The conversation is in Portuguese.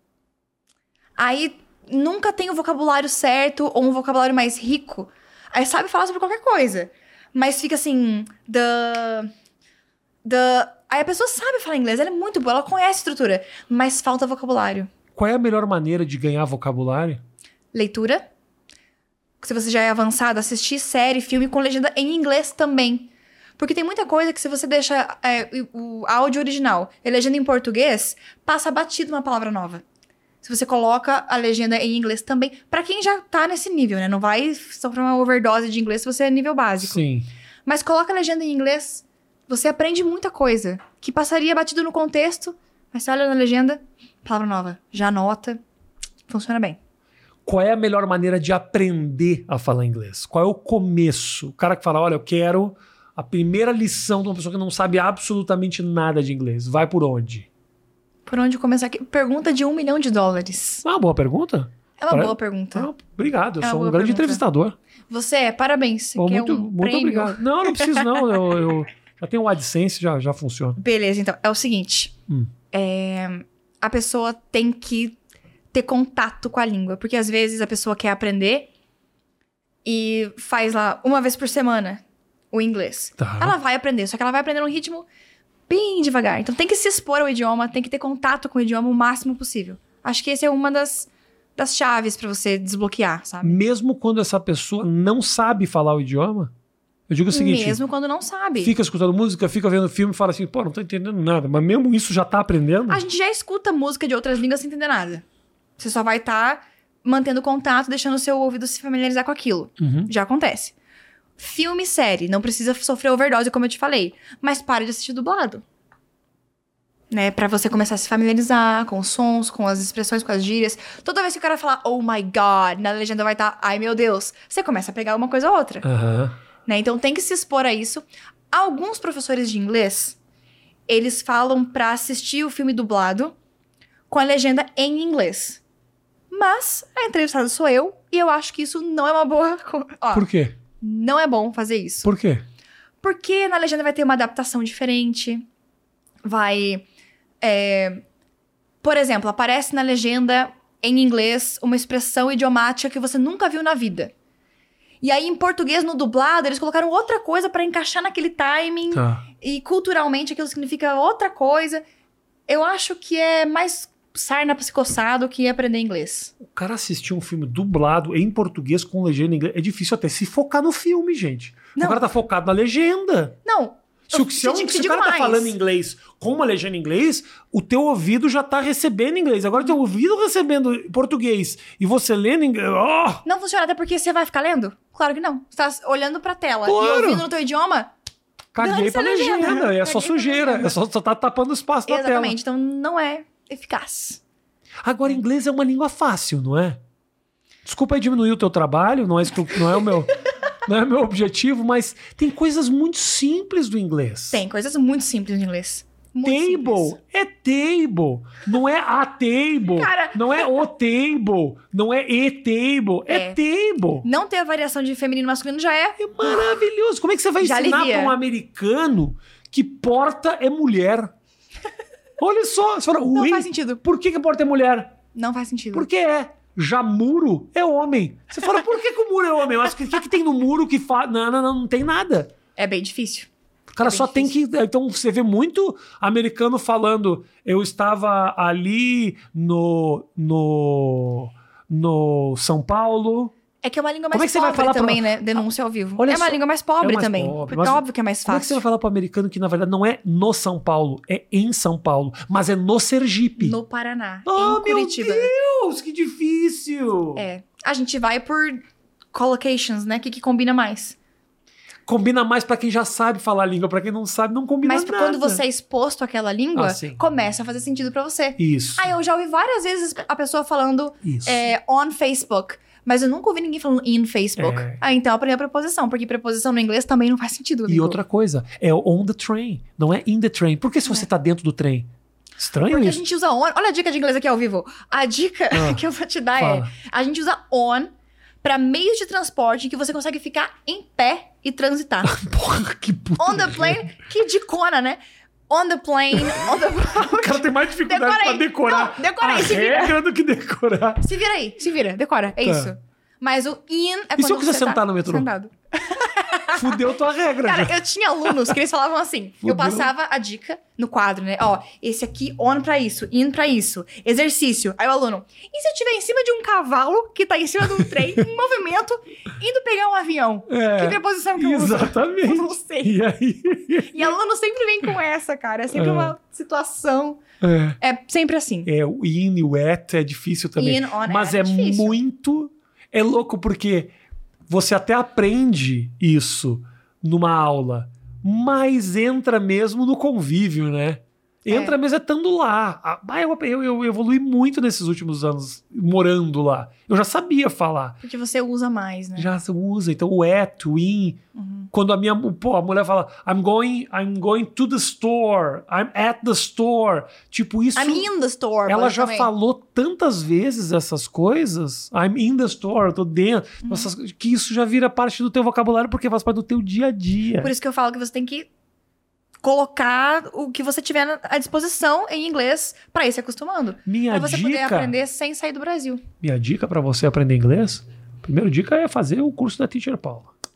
Aí nunca tem o vocabulário certo ou um vocabulário mais rico. Aí sabe falar sobre qualquer coisa. Mas fica assim, the. The. Aí a pessoa sabe falar inglês, ela é muito boa, ela conhece a estrutura, mas falta vocabulário. qual é a melhor maneira de ganhar vocabulário? Leitura. Se você já é avançado, assistir série, filme com legenda em inglês também. Porque tem muita coisa que se você deixa é, o o áudio original e a legenda em português, passa batido uma palavra nova. Se você coloca a legenda em inglês também, pra quem já tá nesse nível, né? Não vai sofrer uma overdose de inglês se você é nível básico. Sim. Mas coloca a legenda em inglês, você aprende muita coisa que passaria batido no contexto, mas você olha na legenda, palavra nova, já anota, funciona bem. Qual é a melhor maneira de aprender a falar inglês? Qual é o começo? O cara que fala, olha, eu quero A primeira lição de uma pessoa que não sabe absolutamente nada de inglês. Vai por onde? Por onde começar? aqui? Pergunta de um milhão de dólares. Ah, boa pergunta. É uma Para- boa pergunta. Ah, obrigado, eu É uma sou um boa grande pergunta. entrevistador. Você é, parabéns. Você Pô, quer muito um muito prêmio? obrigado. Não, não preciso não. Eu, eu já tenho o AdSense, já, já funciona. Beleza, então. É o seguinte. Hum. É, a pessoa tem que ter contato com a língua. Porque às vezes a pessoa quer aprender e faz lá uma vez por semana o inglês. Tá. Ela vai aprender, só que ela vai aprender num ritmo bem devagar. Então tem que se expor ao idioma, tem que ter contato com o idioma o máximo possível. Acho que essa é uma das, das chaves pra você desbloquear, sabe? Mesmo quando essa pessoa não sabe falar o idioma, eu digo o seguinte: Mesmo quando não sabe. fica escutando música, fica vendo filme e fala assim, pô, não tô entendendo nada, mas mesmo isso já tá aprendendo? A gente já escuta música de outras línguas sem entender nada. Você só vai estar mantendo contato, deixando o seu ouvido se familiarizar com aquilo. Uhum. Já acontece. Filme e série, não precisa sofrer overdose, como eu te falei. Mas para de assistir dublado. Né? Pra você começar a se familiarizar com os sons, com as expressões, com as gírias. Toda vez que o cara falar, oh my god, na legenda vai estar, ai meu Deus. Você começa a pegar uma coisa ou outra Aham. né? Então tem que se expor a isso. Alguns professores de inglês, eles falam pra assistir o filme dublado com a legenda em inglês. Mas a entrevistada sou eu e eu acho que isso não é uma boa, co- ó, Por quê? não é bom fazer isso. Por quê? Porque na legenda vai ter uma adaptação diferente. Vai. é, por exemplo, aparece na legenda em inglês uma expressão idiomática que você nunca viu na vida. E aí, em português, no dublado, eles colocaram outra coisa pra encaixar naquele timing. Tá. E culturalmente aquilo significa outra coisa. Eu acho que é mais sarna pra se coçar do que aprender inglês. O cara assistir um filme dublado em português com legenda em inglês, é difícil até se focar no filme, gente. Não. O cara tá focado na legenda. Não, Se, Eu o- se é um- te- te se o digo cara tá mais. falando inglês com uma legenda em inglês, o teu ouvido já tá recebendo inglês. Agora teu ouvido recebendo português e você lendo inglês. ó, Não funciona, até porque você vai ficar lendo? Claro que não. Você tá olhando pra tela e Claro. ouvindo no teu idioma? caguei Dane-se pra a legenda. legenda. É Caguei só pra sujeira. legenda. É só, só tá tapando espaço na tela. Exatamente. Então não é eficaz. Agora, inglês é uma língua fácil, não é? Desculpa aí diminuir o teu trabalho, não é, isso que eu- não é o meu, não é o meu objetivo, mas tem coisas muito simples do inglês. Tem coisas muito simples no inglês. Muito simples. Table é table, não é a table, Cara. não é o table, não é e table, é, É. table. Não ter a variação de feminino e masculino já é. É maravilhoso. Como é que você vai Já ensinar alivia. para um americano que porta é mulher? Olha só, você fala, Não "Ui, faz sentido. por que, que porta é mulher? Não faz sentido. Porque é. Já muro é homem. Você fala, por que, que o muro é homem? Mas o que, que, que tem no muro que faz. Não, não, não, não tem nada. É bem difícil. O cara É bem só tem que. Então você vê muito americano falando, eu estava ali no. no. no São Paulo. É que é uma língua mais Como é que você vai pobre falar pra- também, né? Denúncia ao vivo. Olha é uma só. língua mais pobre É mais também. pobre, porque mas- óbvio que é mais Como é que você fácil. vai falar pro americano que, na verdade, não é no São Paulo, é em São Paulo, mas é no Sergipe? No Paraná. Oh, em meu Curitiba. Deus, que difícil! É. A gente vai por collocations, né? O que, que combina mais. Combina mais pra quem já sabe falar a língua, pra quem não sabe, não combina Mas nada. quando você é exposto àquela língua, Ah, sim. começa a fazer sentido pra você. Isso. Ah, eu já ouvi várias vezes a pessoa falando Isso. é, on Facebook, mas eu nunca ouvi ninguém falando in Facebook. É. Ah, então eu aprendi a preposição, porque preposição no inglês também não faz sentido. E amigo. outra coisa, é on the train, não é in the train. Por que se você tá dentro do trem? Estranho Porque a isso. gente usa on. Olha a dica de inglês aqui ao vivo. A dica Ah, que eu vou te dar Fala. é: a gente usa on pra meios de transporte em que você consegue ficar em pé e transitar. Porra, que puta. on the plane, que dicona, né? On the plane, on the. O cara tem mais dificuldade Decora pra aí. decorar Ah, Não, decora a aí, se vira. regra do que decorar. se vira aí, se vira, decora. É Tá. isso. Mas o in é quando E se eu quiser você tá sentar no metrô? Sentado. Fudeu tua regra. já. Cara, eu tinha alunos que eles falavam assim. Fudeu. Eu passava a dica no quadro, né? Ó, esse aqui on pra isso, in pra isso, exercício. Aí o aluno, e se eu estiver em cima de um cavalo que tá em cima de um trem, em movimento, indo pegar um avião? É, que preposição que eu uso? Exatamente. Eu não sei. E aí? E aluno sempre vem com essa, cara. É sempre É. uma situação. É. É sempre assim. É, o in e o at é difícil também. In, on, Mas é é difícil. muito. É louco porque você até aprende isso numa aula, mas entra mesmo no convívio, né? É. Entra mesmo estando lá. Ah, mas eu, eu, eu evolui muito nesses últimos anos morando lá. Eu já sabia falar. Porque você usa mais, né? Já se usa. Então, o at, o in. Uhum. Quando a minha pô, a mulher fala, I'm going, I'm going to the store, I'm at the store. Tipo, isso. I'm in the store. Ela pode já também. falou tantas vezes essas coisas. I'm in the store, eu tô dentro. Uhum. Essas- que isso já vira parte do teu vocabulário porque faz parte do teu dia a dia. É Por isso que eu falo que você tem que colocar o que você tiver na- à disposição em inglês pra ir se acostumando. Minha pra você poder dica, aprender sem sair do Brasil. minha dica para você aprender inglês, primeira dica é fazer o curso da Teacher Paula.